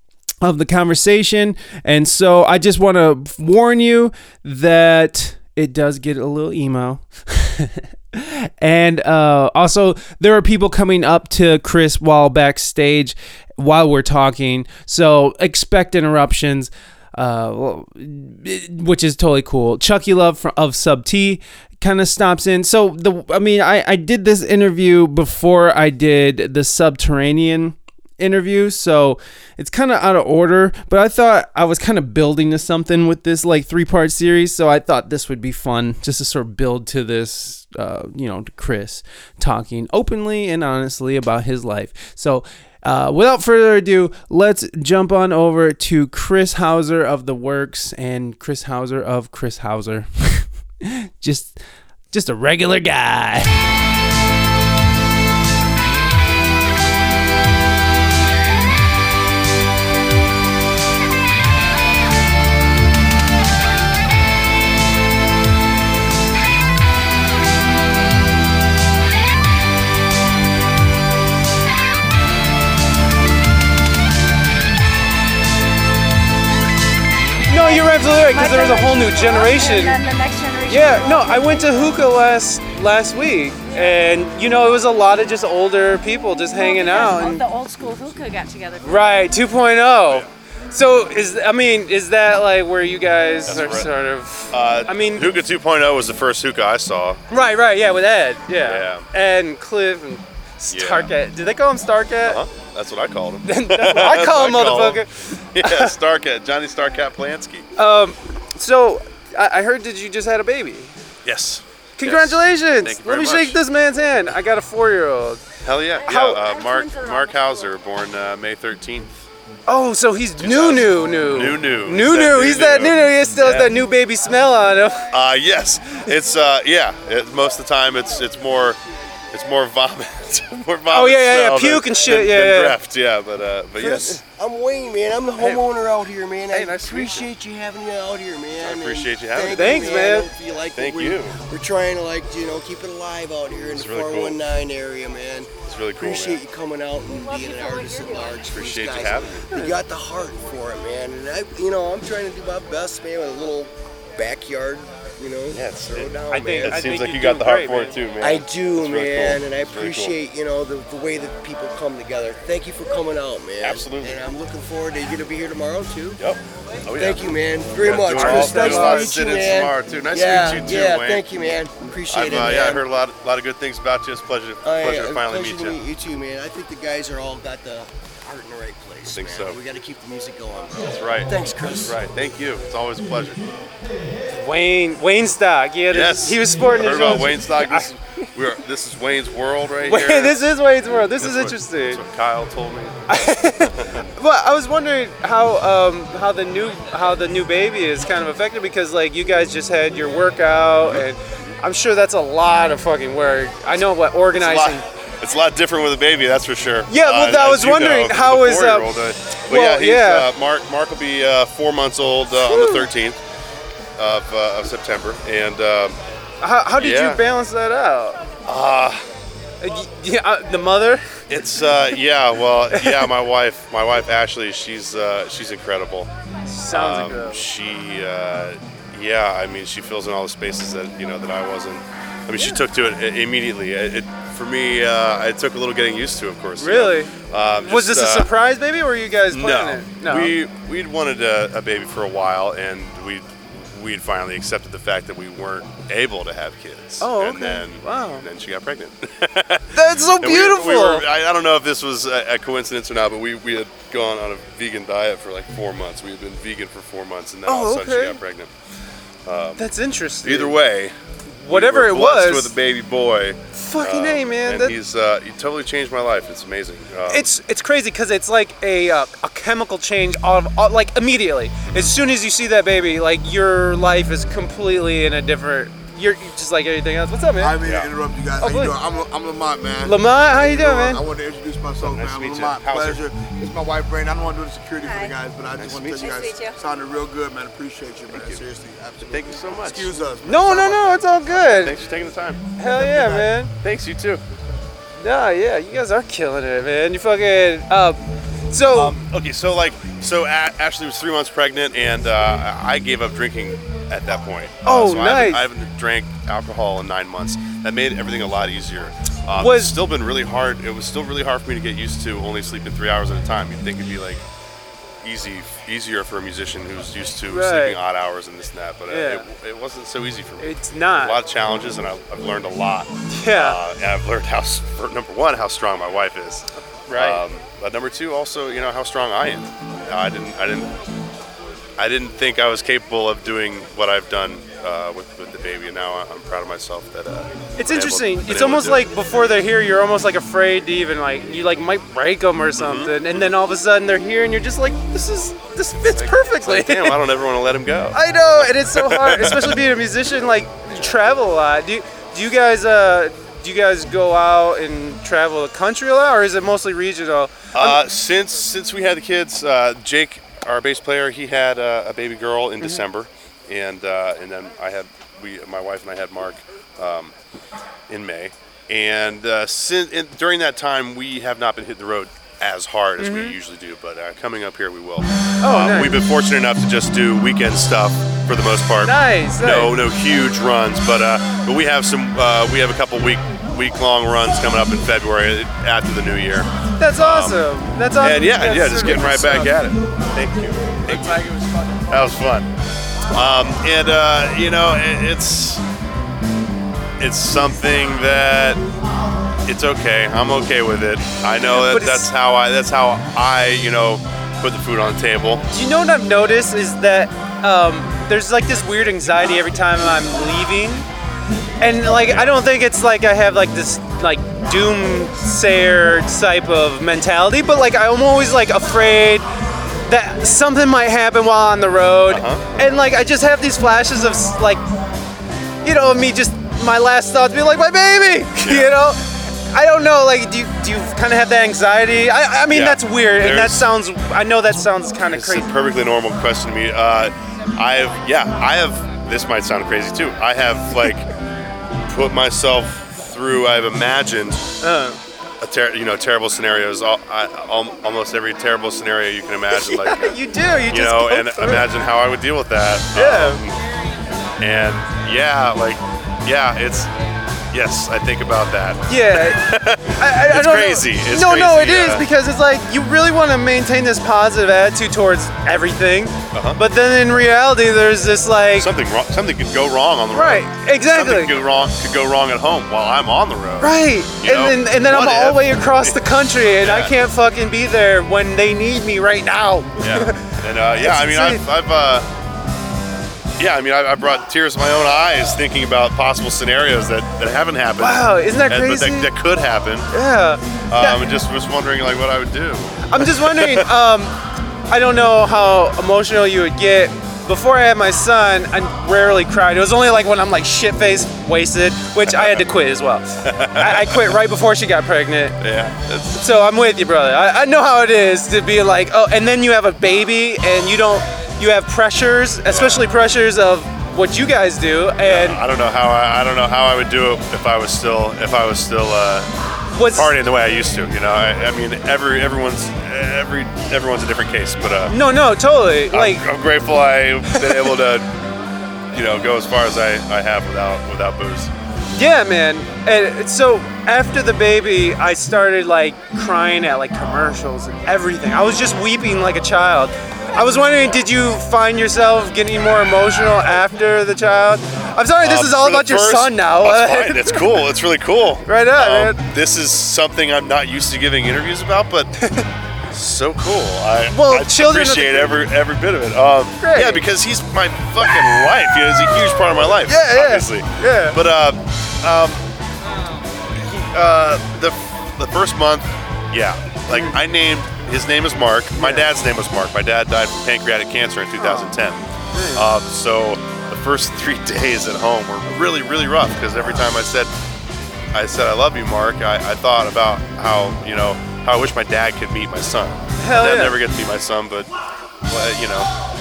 of the conversation. And so, I just want to warn you that it does get a little emo. and uh, also there are people coming up to chris while backstage while we're talking so expect interruptions uh, well, it- which is totally cool. Chucky Love from, of Sub T kind of stops in. So the I mean I I did this interview before I did the Subterranean interview so it's kind of out of order but i thought i was kind of building to something with this like three part series so i thought this would be fun just to sort of build to this uh, you know chris talking openly and honestly about his life so uh, without further ado let's jump on over to chris hauser of the works and chris hauser of chris hauser just just a regular guy no you're absolutely right because there's a whole new generation And then the next generation. Yeah, will no, also I be went to hookah last last week, and you know it was a lot of just older people just hanging because out. all And, The old school hookah got together. right, 2.0. So is I mean is that like where you guys are right. sort of? Uh, I mean- Hookah 2.0 was the first hookah I saw. Right, right, yeah, with Ed, yeah, Yeah. and Cliff and Starket. Did they call him Starket? Huh? That's what I called him. I call him Uh-huh. That's what I call him. motherfucker. yeah, Starcat, Johnny Starcat Polanski. Uh, So I, I heard that you just had a baby. yes. Congratulations! Thank Let you very me much. shake this man's hand. I got a four-year-old. Hell yeah. Yeah, How- uh, Mark twins are Mark on the Hauser, born uh, May 13th. Oh, so he's new, new, new, New, new. He's new, that new. new, He's that new, new. new. He still has Yeah. that new baby smell on him. Uh, yes. It's, uh, yeah, it, most of the time it's it's more. It's more vomit, more vomit. Oh, yeah, yeah, yeah, smell than- puke and shit, than- yeah, than yeah. Draft. yeah. But uh, but yes, I'm Wayne, man. I'm the homeowner out here, man. I Hey, nice to meet you. appreciate you having me out here, man. I and appreciate you having me. Thanks, you, man. I hope you like Thank what you. We're, we're trying to like you know keep it alive out here in It's the really cool. 419 area, man. it's really cool. appreciate man. you coming out and love being you an for what artist you're at doing. large. for these Appreciate you guys. having me. You got the heart for it, man. And I, you know, I'm trying to do my best, man, with a little backyard, you know, Yeah, it's- throw it- down, I think- man. It I seems like you're you got doing the heart great, for man. it too, man. I do, It's really man, cool. and It's I really cool. appreciate you know the, the way that people come together. Thank you for coming out, man. Absolutely. And I'm looking forward to you to be here tomorrow too. Yep. Oh, yeah. Thank you, man, very Yeah, much. doing Chris, all- nice doing a lot of to meet you, sit-ins man. tomorrow, too. Nice to yeah, meet you, too, Yeah, Wayne. thank you, man. Appreciate I've, it, uh, man. yeah, I heard a lot, a lot of good things about you. It's a pleasure, Oh, I- pleasure to uh, finally pleasure meet you. to meet you too, man. I think the guys are all got the heart in the right place. Think man. so. We got to keep the music going. Bro. That's right. Thanks, Chris. That's right. Thank you. It's always a pleasure. Wayne Wayne Stock. Yeah, Yes. he was sporting Heard his about Wayne Stock. This, is- we are, this is Wayne's world right Wait, here. this is Wayne's world. This is That's what- interesting. That's what Kyle told me. But I was wondering how um, how the new how the new baby is kind of affected because like you guys just had your workout and I'm sure that's a lot of fucking work. I know what It's a, organizing. lot, it's a lot different with a baby, that's for sure. Yeah, well, as- I as was you wondering, know, how the is, uh, four-year-old, uh, but well, yeah, he's, yeah. Uh, Mark Mark will be uh, four months old uh, on the 13th of, uh, of September, and um, How, how did Yeah. you balance that out? Uh, y- yeah, uh, the mother. It's uh, yeah, well, yeah. My wife, my wife Ashley, she's uh, she's incredible. Sounds Um, incredible. she, uh, yeah, I mean, she fills in all the spaces that you know that I wasn't. I mean, she took to it i- immediately. It, it for me, uh, it took a little getting used to, of course. you know. Really? Um, was this just, a uh, surprise baby, or were you guys No, planning it? we we'd wanted a, a baby for a while, and we we'd finally accepted the fact that we weren't able to have kids. Oh, okay. And then, Wow. and then she got pregnant. That's so And we- beautiful. We were, I, I don't know if this was a, a coincidence or not, but we, we had gone on a vegan diet for like four months. We had been vegan for four months, and then all Oh, of a sudden okay. she got pregnant. That's interesting. Either way, we whatever were it blessed was, with a baby boy. fucking um, a man. and That, he's uh, he totally changed my life. It's amazing. Um, it's it's crazy because it's like a uh, a chemical change of of- like immediately. As soon as you see that baby, like your life is completely in a different. You're you're just like everything else. What's up, man? I didn't mean Yeah. to interrupt you guys. Oh, How you please. doing? I'm, I'm Lamont, man. Lamont, how you doing, I man? want to introduce myself, Nice man. to meet I'm you. Lamont. How's it? Pleasure. It's my wife, Brandon. I don't want to do the security for Hi. the guys, but I just to want meet to tell you you. Nice guys, to meet you. sounded real good, man. Appreciate you, man. you. Seriously, absolutely. Thank you so much. Excuse us. man. No, Sorry no, about no. It's all good. Thanks for taking the time. Hell yeah, man. Thanks you too. Nah, yeah. You guys are killing it, man. You fucking. Uh, so Um, Okay, so like, so a- Ashley was three months pregnant, and uh, I gave up drinking at that point. Uh, Oh, so I haven't, nice. I haven't drank alcohol in nine months. That made everything a lot easier. Um, Was- it's still been really hard. It was still really hard for me to get used to only sleeping three hours at a time. You'd think it'd be like easy, easier for a musician who's used to Right. sleeping odd hours and this and that. But uh Yeah. it, it wasn't so easy for me. It's a lot not. of challenges, and I, I've learned a lot. Yeah. Uh, and I've learned how, s- for number one, how strong my wife is. Right. um, but number two, also, you know, how strong I am. I didn't, I didn't, I didn't think I was capable of doing what I've done uh, with, with the baby, and now I- I'm proud of myself that. Uh, It's been able- interesting. been able It's to almost do it. like before they're here, you're almost like afraid to even like you like might break them Mm-hmm. or something, and then all of a sudden they're here, and you're just like, this is this fits perfectly. Damn, I don't ever want to let him go. I know, and it's so hard, especially being a musician. Like, you travel a lot. Do you, do you guys uh do you guys go out and travel the country a lot, or is it mostly regional? Uh, since since we had the kids, uh, Jake, our bass player, he had uh, a baby girl Mm-hmm. in December, and uh, and then I had we my wife and I had Mark um, in May, and uh, since and during that time we have not been hitting the road as hard as we usually do, but uh, coming up here we will. Mm-hmm. Oh, Uh, nice. We've been fortunate enough to just do weekend stuff for the most part. Nice, No, no huge runs, but uh, but we have some uh, we have a couple week week long runs coming up in February uh, after the new year. That's awesome. That's awesome. And Um, yeah, That's yeah, so just good getting right stuff. back at it. Thank you. Thank you. That was fun. Um, and uh, you know, it, it's it's something that it's okay. I'm okay with it. I know that But it's- that's how I that's how I you know put the food on the table. Do you know what I've noticed is that um, there's like this weird anxiety every time I'm leaving, and like I don't think it's like I have like this like doomsayer type of mentality, but like I'm always like afraid that something might happen while on the road, Uh-huh. and like I just have these flashes of s- like, you know, me just my last thoughts being like my baby, you know. I don't know. Like, do you, do you kind of have that anxiety? I, I mean, Yeah. that's weird, and that There's- sounds. I know that sounds kind of It's a crazy. perfectly normal question to me. Uh, I've yeah, I have. This might sound crazy too. I have like put myself through. I've imagined Uh, a ter- you know terrible scenarios. Al- I, al- almost every terrible scenario you can imagine. like you do. You, you just go know, and through it. imagine how I would deal with that. Yeah. Um, and yeah, like yeah, it's yes, I think about that. Yeah, I, I, I It's don't crazy. Know. It's no, no, it crazy, is yeah. because it's like you really want to maintain this positive attitude towards everything, Uh-huh. but then in reality, there's this like Something wrong. Something could go wrong on the road. right, exactly, Something could go wrong. Could go wrong at home while I'm on the road. right, and You know, then and then I'm what all the if? way across the country, and I Yeah. can't fucking be there when they need me right now. Yeah. And uh, yeah, That's I mean, insane. I've, I've uh, yeah, I mean, I, I brought tears to my own eyes thinking about possible scenarios that, that haven't happened. Wow, isn't that And- but crazy? that, that could happen. yeah. Um, and just was wondering like what I would do. I'm just wondering. Um, I don't know how emotional you would get. Before I had my son, I rarely cried. It was only like when I'm like shit faced, wasted, which I had to quit as well. I, I quit right before she got pregnant. Yeah. That's, So I'm with you, brother. I, I know how it is to be like, oh, and then you have a baby and you don't, you have pressures, especially pressures of what you guys do. And I don't know how I, I don't know how I would do it if I was still if I was still uh, what's. partying the way I used to. You know, I, I mean, every everyone's every everyone's a different case, but uh, No, no, totally. Like, I'm, I'm grateful I've been able to you know go as far as I, I have without without booze. Yeah, man. And so after the baby, I started like crying at like commercials and everything. I was just weeping like a child. I was wondering, did you find yourself getting more emotional after the child? I'm sorry, this Um, is all for the about your first- son now. That's fine. It's cool. It's really cool. Right on, Um, man. This is something I'm not used to giving interviews about, but so cool. I, Well, I children are the- appreciate every every bit of it. Um, Great. Yeah, because he's my fucking life. You know, he's a huge part of my life. Yeah, yeah. obviously. Yeah. But uh, um, he- uh, the the first month, yeah, like I named his name is Mark. My dad's name was Mark. My dad died from pancreatic cancer Oh, in 2010. Um, so the first three days at home were really, really rough because every time I said, I said I love you, Mark, I, I thought about how you know how I wish my dad could meet my son. Hell my dad yeah. never gets to meet my son, but well, you know,